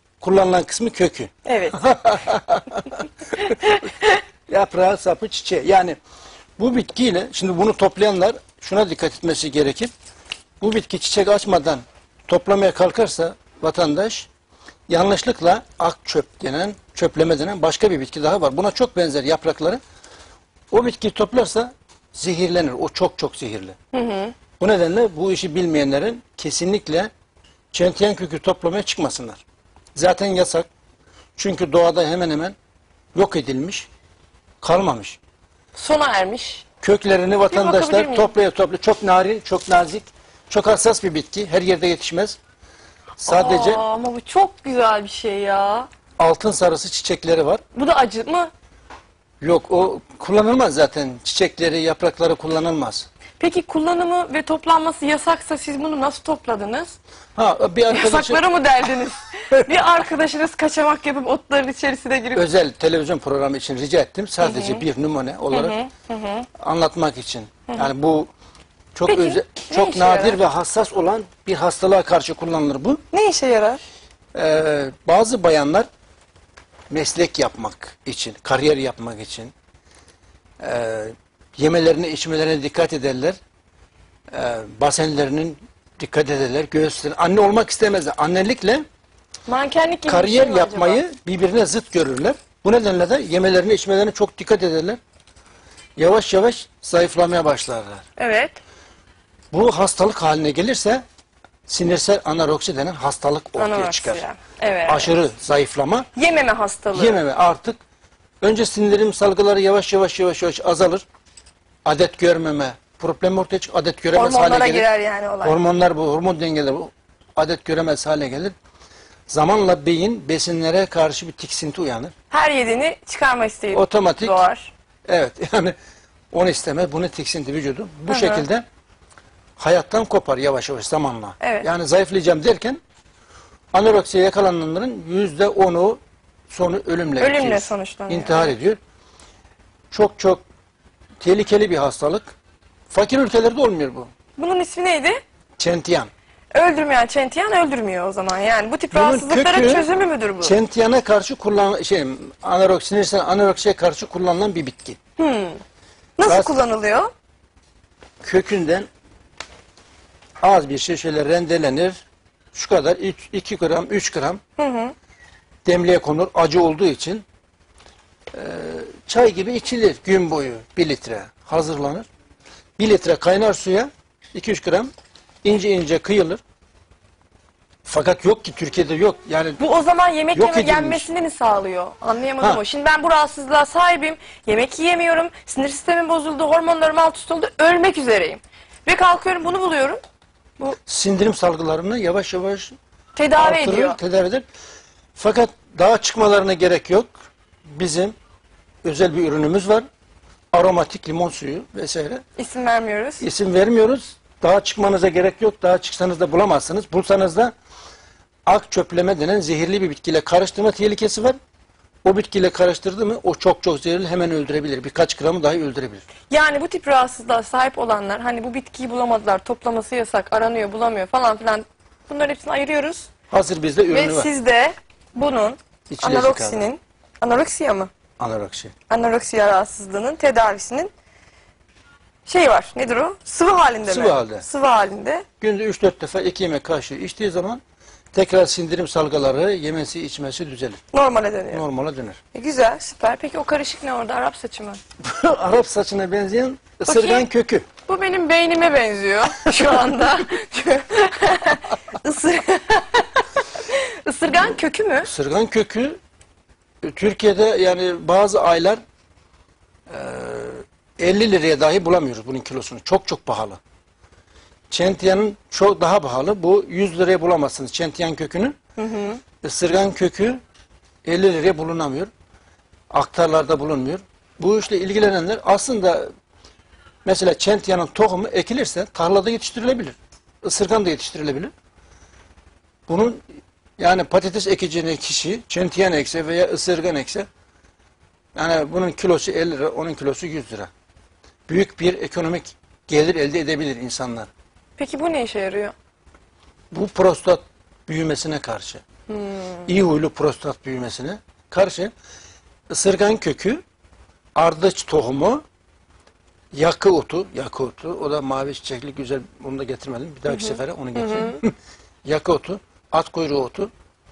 Kullanılan kısmı kökü. Evet. Yaprağı, sapı, çiçeği. Yani bu bitkiyle, şimdi bunu toplayanlar şuna dikkat etmesi gerekir. Bu bitki çiçek açmadan toplamaya kalkarsa vatandaş yanlışlıkla ak çöp denen, çöpleme denen başka bir bitki daha var. Buna çok benzer yaprakları. O bitkiyi toplarsa zehirlenir. O çok çok zehirli. Bu nedenle bu işi bilmeyenlerin kesinlikle çentiyen kökü toplamaya çıkmasınlar. Zaten yasak. Çünkü doğada hemen hemen yok edilmiş, kalmamış. Sona ermiş. Köklerini vatandaşlar toplaya toplaya çok narin, çok nazik, çok hassas bir bitki. Her yerde yetişmez. Sadece Aa, ama bu çok güzel bir şey ya. altın sarısı çiçekleri var. Bu da acı mı? Yok o kullanılmaz zaten. Çiçekleri, yaprakları kullanılmaz. Peki kullanımı ve toplanması yasaksa siz bunu nasıl topladınız? Ha bir arkadaşım Yasakları mı derdiniz? bir arkadaşınız kaçamak yapıp otların içerisine girip özel televizyon programı için rica ettim. Sadece bir numune olarak anlatmak için. Yani bu çok Peki, özel, çok nadir yarar? ve hassas olan bir hastalığa karşı kullanılır bu. ne işe yarar? Ee, bazı bayanlar meslek yapmak için, kariyer yapmak için e, yemelerine, içmelerine dikkat ederler. E, basenlerinin dikkat ederler. Göğüslerine. Anne olmak istemezler. Annelikle Mankenlik gibi bir kariyer şey yapmayı acaba? birbirine zıt görürler. Bu nedenle de yemelerine, içmelerine çok dikkat ederler. Yavaş yavaş zayıflamaya başlarlar. Evet. Bu hastalık haline gelirse sinirsel anoreksi denen hastalık ortaya Anoreksiya. çıkar. Evet. Aşırı zayıflama Yememe hastalığı. Yememe artık önce sindirim salgıları yavaş yavaş yavaş yavaş azalır. Adet görmeme problem ortaya çıkar. Adet göremez Hormonlara hale gelir. girer yani olay. Hormonlar bu, hormon dengeleri bu. Adet göremez hale gelir. Zamanla beyin besinlere karşı bir tiksinti uyanır. Her yediğini çıkarma isteği Otomatik. doğar. Evet yani onu istemez. Bunu tiksinti vücudu. Bu şekilde hayattan kopar yavaş yavaş zamanla. Evet. Yani zayıflayacağım derken anoreksiye yakalananların yüzde onu sonu ölümle Ölümle bitiyor. sonuçlanıyor. İntihar ediyor. Çok çok tehlikeli bir hastalık. Fakir ülkelerde olmuyor bu. Bunun ismi neydi? Çentiyan. Öldürmeyen çentiyan öldürmüyor o zaman. Yani bu tip Bunun rahatsızlıkların kökü çözümü müdür bu? Çentiyana karşı kullan şey anorok sinirsel anoreksiye karşı kullanılan bir bitki. Nasıl Rast- kullanılıyor? kökünden az bir şey şöyle rendelenir. Şu kadar 2 gram 3 gram demliğe konur acı olduğu için e, çay gibi içilir gün boyu 1 litre hazırlanır. 1 litre kaynar suya 2-3 gram ince ince kıyılır. Fakat yok ki Türkiye'de yok. Yani Bu o zaman yemek Yok yeme edilmiş. yenmesini mi sağlıyor? Anlayamadım Ha. o. Şimdi ben bu rahatsızlığa sahibim. Yemek yiyemiyorum. Sinir sistemim bozuldu. Hormonlarım alt üst oldu. Ölmek üzereyim. Ve kalkıyorum bunu buluyorum. sindirim salgılarını yavaş yavaş Tedavi artırır, ediyor. tedavi eder. Fakat daha çıkmalarına gerek yok. Bizim özel bir ürünümüz var. Aromatik limon suyu vesaire. İsim vermiyoruz. İsim vermiyoruz. Daha çıkmanıza gerek yok. Daha çıksanız da bulamazsınız. Bulsanız da ak çöpleme denen zehirli bir bitkiyle karıştırma tehlikesi var. O bitkiyle karıştırdı mı o çok çok zehirli hemen öldürebilir. Birkaç gramı dahi öldürebilir. Yani bu tip rahatsızlığa sahip olanlar hani bu bitkiyi bulamadılar, toplaması yasak, aranıyor, bulamıyor falan filan. Bunların hepsini ayırıyoruz. Hazır bizde ürünü Ve var. sizde bunun İçilecek anoreksinin, anoreksiya mı? Anoreksi. Anoreksiya rahatsızlığının tedavisinin şey var. Nedir o? Sıvı halinde mi? Sıvı halde. Sıvı halinde. Günde 3-4 defa 2 yemek kaşığı içtiği zaman tekrar sindirim salgıları yemesi içmesi düzelir. Normale dönüyor. Normala döner. E, güzel, süper. Peki o karışık ne orada? Arap saçı mı? Arap saçına benzeyen ısırgan Bakayım. kökü. Bu benim beynime benziyor şu anda. Isır... Isırgan kökü mü? Isırgan kökü Türkiye'de yani bazı aylar e, 50 liraya dahi bulamıyoruz bunun kilosunu. Çok çok pahalı. Çentiyanın çok daha pahalı. Bu 100 liraya bulamazsınız çentiyan kökünü. Isırgan kökü 50 liraya bulunamıyor. Aktarlarda bulunmuyor. Bu işle ilgilenenler aslında mesela çentiyanın tohumu ekilirse tarlada yetiştirilebilir. Isırgan da yetiştirilebilir. Bunun yani patates ekeceğine kişi çentiyan ekse veya ısırgan ekse yani bunun kilosu 50 lira, onun kilosu 100 lira. Büyük bir ekonomik gelir elde edebilir insanlar. Peki bu ne işe yarıyor? bu prostat büyümesine karşı, iyi huylu prostat büyümesine karşı ısırgan kökü, ardıç tohumu, yakı otu, yakı otu, o da mavi çiçekli güzel, onu da getirmedim. Bir dahaki sefere onu getireyim. yakı otu, at kuyruğu otu.